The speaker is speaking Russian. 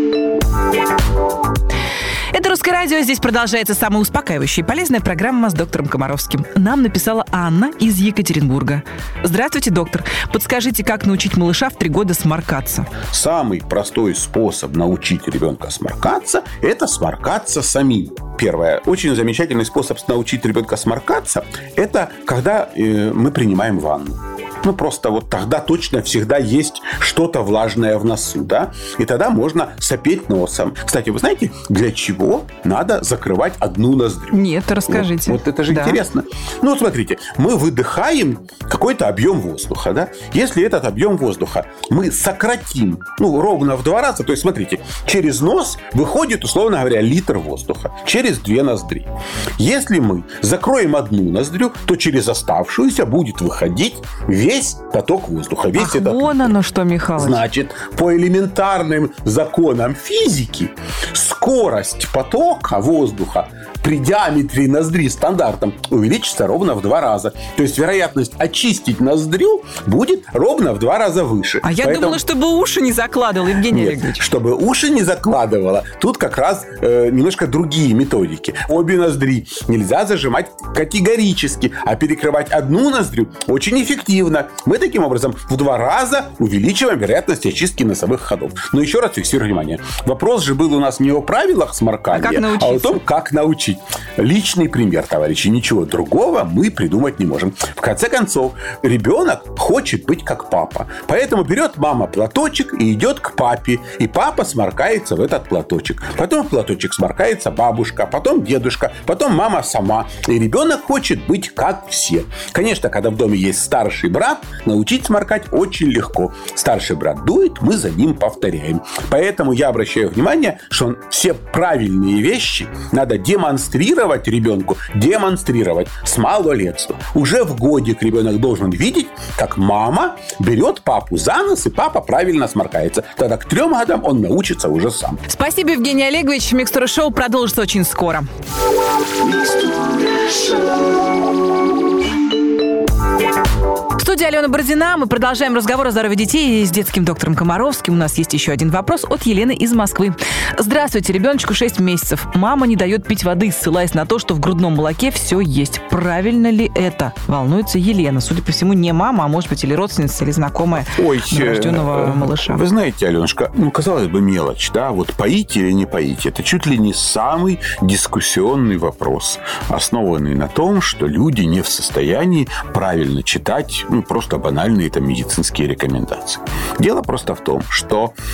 «Русское радио». Здесь продолжается самая успокаивающая и полезная программа с доктором Комаровским. Нам написала Анна из Екатеринбурга. Здравствуйте, доктор. Подскажите, как научить малыша в три года сморкаться? Самый простой способ научить ребенка сморкаться – это сморкаться самим. Первое. Очень замечательный способ научить ребенка сморкаться – это когда э, мы принимаем ванну. Ну, просто вот тогда точно всегда есть что-то влажное в носу, да? И тогда можно сопеть носом. Кстати, вы знаете, для чего надо закрывать одну ноздрю? Нет, расскажите. Вот, вот это же Да. интересно. Ну, вот смотрите, мы выдыхаем какой-то объем воздуха, да? Если этот объем воздуха мы сократим, ну, ровно в два раза, то есть, смотрите, через нос выходит, условно говоря, литр воздуха, через две ноздри. Если мы закроем одну ноздрю, то через оставшуюся будет выходить весь поток воздуха, весь Ах, этот вон оно что, Михалыч. Значит, по элементарным законам физики скорость потока воздуха при диаметре ноздри стандартом увеличится ровно в два раза. То есть вероятность очистить ноздрю будет ровно в два раза выше. А я Поэтому- думала, чтобы уши не закладывал, Евгений нет, Олегович. чтобы уши не закладывало, тут как раз э, немножко другие методики. Обе ноздри нельзя зажимать категорически, а перекрывать одну ноздрю очень эффективно. Мы таким образом в два раза увеличиваем вероятность очистки носовых ходов. Но еще раз фиксирую внимание. Вопрос же был у нас не о правилах сморкания, А а научиться? о том, как научить. Личный пример, товарищи. Ничего другого мы придумать не можем. В конце концов, ребенок хочет быть как папа. Поэтому берет мама платочек и идет к папе. И папа сморкается в этот платочек. Потом в платочек сморкается бабушка, потом дедушка, потом мама сама. И ребенок хочет быть как все. Конечно, когда в доме есть старший брат, научить сморкать очень легко. Старший брат дует, мы за ним повторяем. Поэтому я обращаю внимание, что все правильные вещи надо демонстрировать ребенку, демонстрировать с малолетства. Уже в годик ребенок должен видеть, как мама берет папу за нос, и папа правильно сморкается. Тогда к трем годам он научится уже сам. Спасибо, Евгений Олегович. Микстура шоу продолжится очень скоро. В студии Алена Бородина. Мы продолжаем разговор о здоровье детей с детским доктором Комаровским. У нас есть еще один вопрос от Елены из Москвы. Здравствуйте, ребеночку 6 месяцев. Мама не дает пить воды, ссылаясь на то, что в грудном молоке все есть. Правильно ли это? Волнуется Елена. Судя по всему, не мама, а может быть или родственница, или знакомая Ой, новорожденного э, малыша. Вы знаете, Аленушка, ну, казалось бы, мелочь, да, вот поить или не поить, это чуть ли не самый дискуссионный вопрос, основанный на том, что люди не в состоянии правильно читать, ну, просто банальные там медицинские рекомендации. Дело просто в том, что